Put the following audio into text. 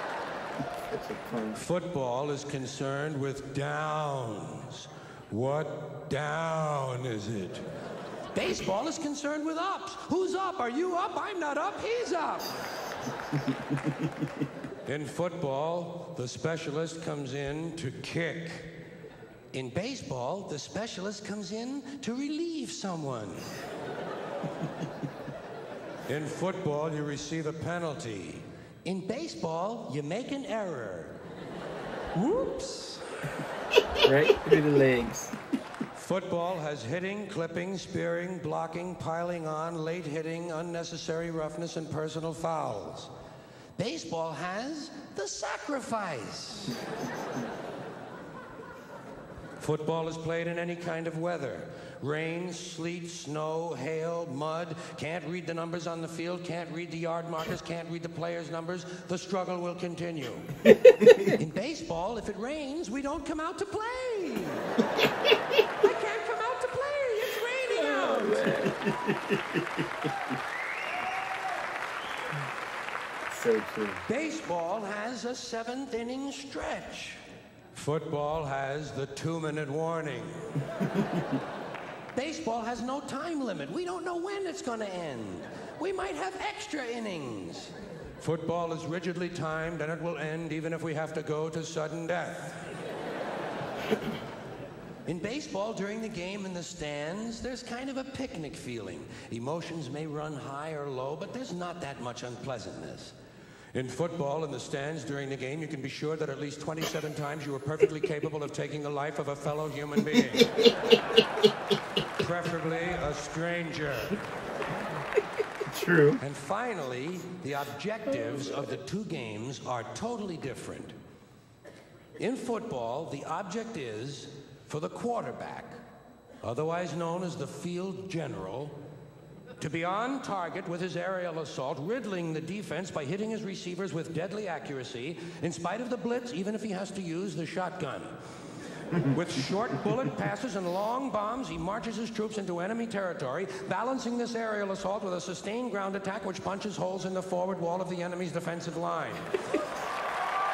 Football is concerned with downs. What down is it? Baseball is concerned with ups. Who's up? Are you up? I'm not up. He's up. in football, the specialist comes in to kick. In baseball, the specialist comes in to relieve someone. In football, you receive a penalty. In baseball, you make an error. Whoops. right through the legs Football has hitting, clipping, spearing, blocking, piling on, late hitting, unnecessary roughness, and personal fouls. Baseball has the sacrifice. Football is played in any kind of weather. Rain, sleet, snow, hail, mud. Can't read the numbers on the field, can't read the yard markers, can't read the players' numbers. The struggle will continue. In baseball, if it rains, we don't come out to play. I can't come out to play. It's raining oh, out. So true. Baseball has a seventh inning stretch. Football has the two minute warning. Baseball has no time limit. We don't know when it's going to end. We might have extra innings. Football is rigidly timed and it will end even if we have to go to sudden death. In baseball, during the game in the stands, there's kind of a picnic feeling. Emotions may run high or low, but there's not that much unpleasantness. In football, in the stands during the game, you can be sure that at least 27 times you were perfectly capable of taking the life of a fellow human being. Preferably a stranger. True. And finally, the objectives of the two games are totally different. In football, the object is for the quarterback, otherwise known as the field general, to be on target with his aerial assault, riddling the defense by hitting his receivers with deadly accuracy, in spite of the blitz, even if he has to use the shotgun. With short bullet passes and long bombs, he marches his troops into enemy territory, balancing this aerial assault with a sustained ground attack which punches holes in the forward wall of the enemy's defensive line.